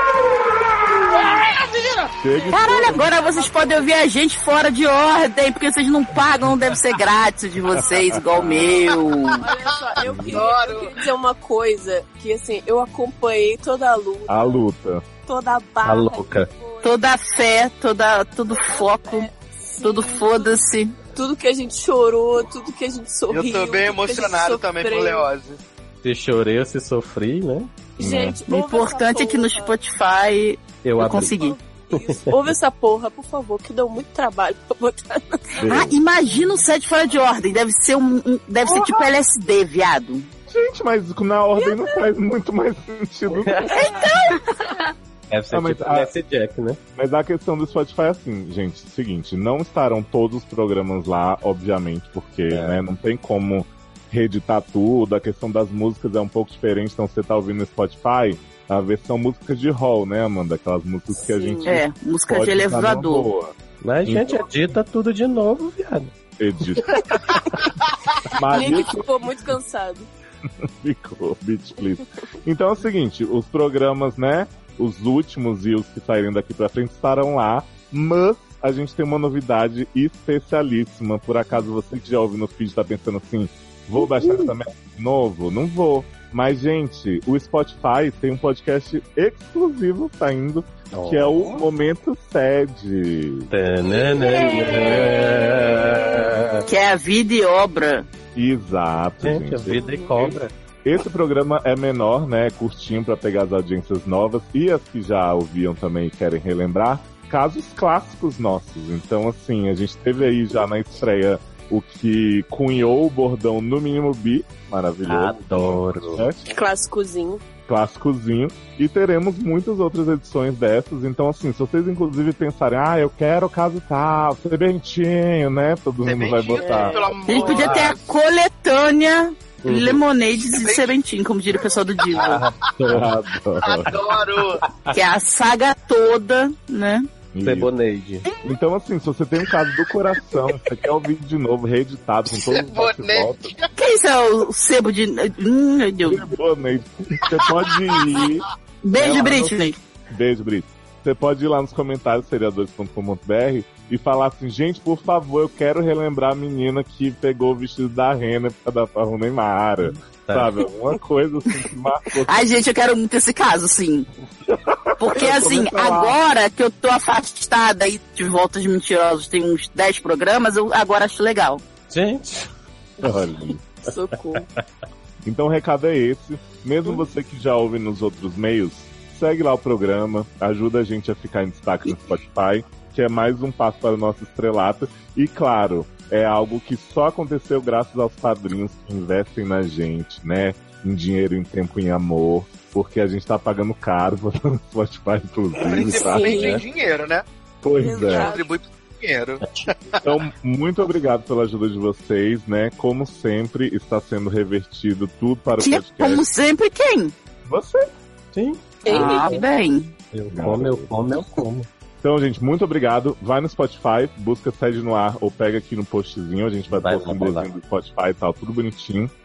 Chega e Caralho, agora vocês podem ouvir a gente fora de ordem, porque vocês não pagam, não deve ser grátis de vocês, igual o meu. Olha só, eu queria, eu queria dizer uma coisa, que assim, eu acompanhei toda a luta, a luta. toda a Tá barra. A louca. que foi, Toda a fé, toda, todo foco, assim, todo foda-se. Tudo que a gente chorou, tudo que a gente sorriu. Eu tô bem tudo que a gente emocionado também por sofreu. Leose. Se chorei ou se sofri, né? Gente, O ouve importante essa é que no porra. Spotify Eu, eu abri. consegui. Isso, Ouve essa porra, por favor, que deu muito trabalho pra botar. Ah, imagina um set fora de ordem. Deve ser um. um- deve ser tipo LSD, viado. Gente, mas na ordem não faz muito mais sentido. Deve ser Ah, mas tipo a- Nancy Jack, né? Mas a questão do Spotify é assim, gente, seguinte, não estarão todos os programas lá, obviamente, porque É. né, não tem como reeditar tudo, a questão das músicas é um pouco diferente, então você tá ouvindo no Spotify, a versão músicas de hall, né, Amanda? Aquelas músicas que a Sim. gente É, música pode usar de numa elevador. boa. Mas, Então- gente, edita tudo de novo, viado. Edita. Link Ah, Maria ficou muito cansado. ficou, bitch, please. Então é o seguinte, os programas, né, os últimos e os que saírem daqui pra frente estarão lá, mas a gente tem uma novidade especialíssima. Por acaso você que já ouve no feed tá pensando assim, vou baixar essa merda de novo? Não vou. Mas, gente, o Spotify tem um podcast exclusivo saindo, que é o Momento Sede. Tananana. Que é a vida e obra. Exato, Gente, a gente. vida é cobra. Esse programa é menor, né? É curtinho pra pegar as audiências novas e as que já ouviam também e querem relembrar. Casos clássicos nossos. Então, assim, a gente teve aí já na estreia o que cunhou o bordão no mínimo bi, maravilhoso. Adoro. né? Que clássicozinho. clássicozinho. E teremos muitas outras edições dessas. Então, assim, se vocês inclusive pensarem, ah, eu quero o caso tal, sebentinho, né? Todo mundo vai Sementinho, botar. Pelo A gente amor podia de ter a Deus. coletânea Uhum. Lemonades e Serentim, como diria o pessoal do Diva. Adoro. Adoro. Adoro! que é a saga toda, né? Isso. Ceboneide. Então, assim, se você tem um caso do coração, você quer ouvir de novo, reeditado, com todos os bate-voltas, Bonete. Que isso é o sebo de. Hum, meu Deus. Bonete. Você pode ir. Beijo, Ela Britney. Beijo, Brito. Você pode ir lá nos comentários, seriadores.com.br, e falar assim, gente, por favor, eu quero relembrar a menina que pegou o vestido da Renner pra dar pra Runa Mara. Tá. Sabe? Alguma coisa assim que marcou. Ai, gente, eu quero muito esse caso, sim. Porque, Eu assim, começo a falar. agora que eu tô afastada aí de Voltas Mentirosos, tem uns 10 programas, eu agora acho legal. Gente, Olha. Socorro. Então o recado é esse. Mesmo você que já ouve nos outros meios, segue lá o programa, ajuda a gente a ficar em destaque no Spotify, que é mais um passo para o nosso estrelato. E claro, é algo que só aconteceu graças aos padrinhos que investem na gente, né? Em dinheiro, em tempo, em amor. Porque a gente tá pagando caro botando no Spotify, inclusive, sabe? Principalmente né? em dinheiro, né? Pois é. Contribui pro dinheiro. Então, muito obrigado pela ajuda de vocês, né? Como sempre, está sendo revertido tudo para o Que, podcast. como sempre, quem? Você sim. Ah, bem. Eu como, eu como, eu como. Então, gente, muito obrigado. Vai no Spotify, busca Sede no Ar ou pega aqui no postzinho. A gente vai, Vai, pôr o vai, vai, vai. símbolozinho do Spotify e tal, tudo bonitinho.